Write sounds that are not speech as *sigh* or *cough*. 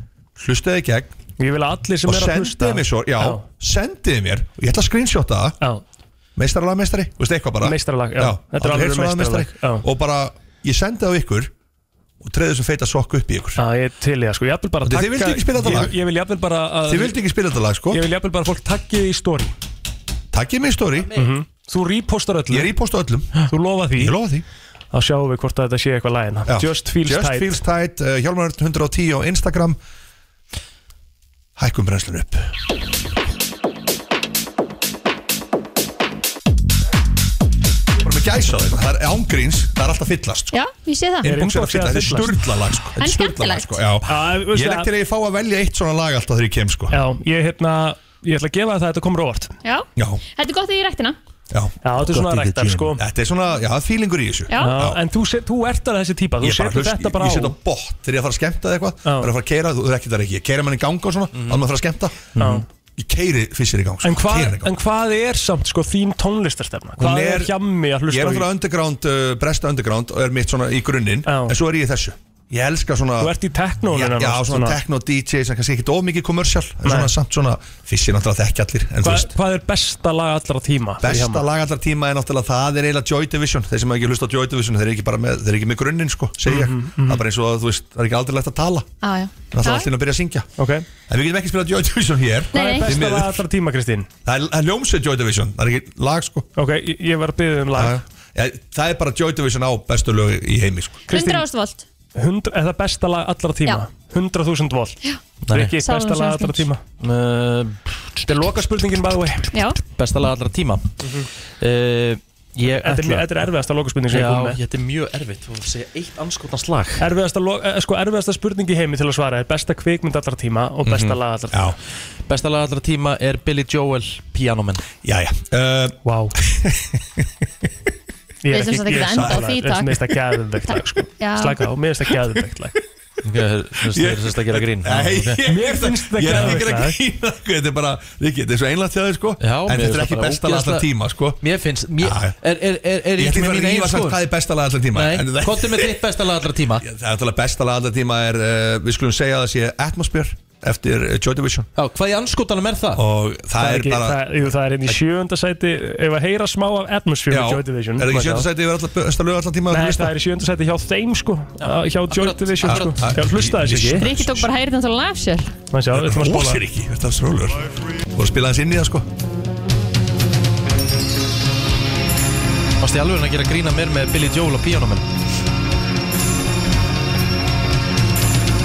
hlustaði gegn Ég vil að allir sem og eru að hlusta- sendiði mér svo, já, Já. sendiði mér og ég ætla að screenshotta það meistaralag meistari, þú veist eitthvað bara Meistaralag, já. Þetta er allir alveg heyrt svona meistaralag, meistari. og bara, ég sendi það á ykkur og treði þessum feita sokk upp í ykkur Já, ég til ég sko, ég vil bara Og þið vildu ekki spila þetta lag? Ég, ég vil jafnvel bara að Þið vildi ekki spila þetta lag sko Ég vil jafnvel bara að fólk takkið í story Takkið mig í story -hmm. Þú repostar öllum Ég reposta öllum Þú lofa því Ég lofa því Þá sjáum við hvort að þetta sé eitthvað lægina Já. Just feels Just tight Feels Tight uh, Hjálmar Örn 110 á Instagram Hækkum brennslun upp Bara með gæsa þeim Það er ángríns, það er alltaf fyllast sko. Já, ég sé það Inbox er að fylla, þetta er sturla lag sko. Þetta En er sturla lag, skemmtilegt. sko. Já. Ég legg til að ég fá að velja eitt svona lag alltaf þegar ég kem sko. Já, ég, hérna, ég ætla að gefa það að þetta komur óvart Já, Já, þetta er gott í rektina já, Já, þetta er svona Gott í ræktar, gym. sko. Þetta er svona, já, það er feelingur í þessu Já. En þú, set, þú ert alveg þessi típa Þú Ég bara setur hlust, þetta ég, bara á ég setja á bótt þegar ég að fara að skemmta eða eitthvað Það er að fara að keira, þú rekkir það ekki Ég keira mann í ganga og svona, mm. maður að fara að skemmta Ég keiri fyrst í gang sko. en, hva, Keyri hann í gang. en hvað er samt sko, þín tónlistarstefna? Hún Hvað er hjammi að Ég er hlusta náttúrulega underground, uh, bresta underground og er mitt svona í grunninn En svo er ég í þessu Ég elska svona Þú ert í technónu Já, nánast, já svona, svona. techno DJ sem kannski ekkit of mikið kommersial En Nei. svona samt svona, fyrst ég náttúrulega þekki allir En þú Hva, veist Hvað er besta lag allra tíma? fyrir Besta Hjamma? lag allar tíma er náttúrulega það er eiginlega Joy Division Þeir sem hafa ekki hlust á Joy Division þeir eru ekki, bara með, þeir eru ekki með grunninn sko, segi ég Mhm, Það er bara eins og þú veist, það er ekki aldrei legt að tala Já, já Það er allir að byrja að syngja okay. En við getum ekki spilað Joy Division hér Hvað er Nei. besta Því miður. lag allra tíma, Kristín? Það er, það er ljómsveit Joy Division, það er ekki lag sko Ok, ég- ég var að byggja um lag ja, Það er bara Joy Division á bestu lög í heimi sko 100.000 volt 100, er það besta lag allra tíma? Já. 100.000 volt Nei. Rikki, Sálin besta lag sem allra tíma Þetta er loka spurningin by the way Já, Besta lag allra tíma Eh, Ég Þetta er mjög- ætla þetta er erfiðasta lokaspurning sem ég Já, kom með. þetta er mjög erfitt Þú sé eitt anskotnast lag Erfiðasta, lo- eh, sko, erfiðasta spurningi heimi til að svara er besta kvikmynd allra tíma og besta Mhm. lag allra tíma Besta lag allra tíma er Billy Joel Pianoman Jæja uh, Wow *laughs* Við þurfum samt ekki að enda á því, takk. Mér finnst það gæðundögt lag sko. *laughs* Já. Slaka á, mér finnst það gæðundögt lag Það er sérst að gera grín Nei, ég- Mér finnst það Ég er ekki geðveikt lag. að grína sko, Þetta er bara, Riki, þetta er svo einlægt hjá þér sko Já, mér En þetta er finnst ekki það bara besta lag allra ógeðslega- tíma sko Mér finnst mér, Já. er, er, er, er Ég ég ætla ekki ekki að með fara mín að rífa eigin sagt skoðun? hvað er besta lag allra tíma en Nei, það- hvort er með þitt besta lag allra tíma? Það er alltaf besta lag allra tíma er, uh, við skulum segja að það sé Atmosphere eftir uh, Joy Division Já, hvað í anskotanum er það? Og það, Það er, er ekki, bara það, jú, það er inn í sjöunda sæti Ef að heyra smá af Atmosphere Já, með Joy Division er það ekki Má sjönda sjá. sæti yfir alltaf besta lög allra tíma á Nei, lista? það er í sjönda sæti hjá þeim sko Á- Hjá Joy Division sko akkurat. Já, hlusta þess ekki Rikki tók bara hægirinn þannig að laf sér Man sjá, við ætlum að Ó, spóla sér ekki, þetta er svölur Voru að spila hans inn í það sko Mást ég alveg að gera grína mér með Billy Joel og Pianoman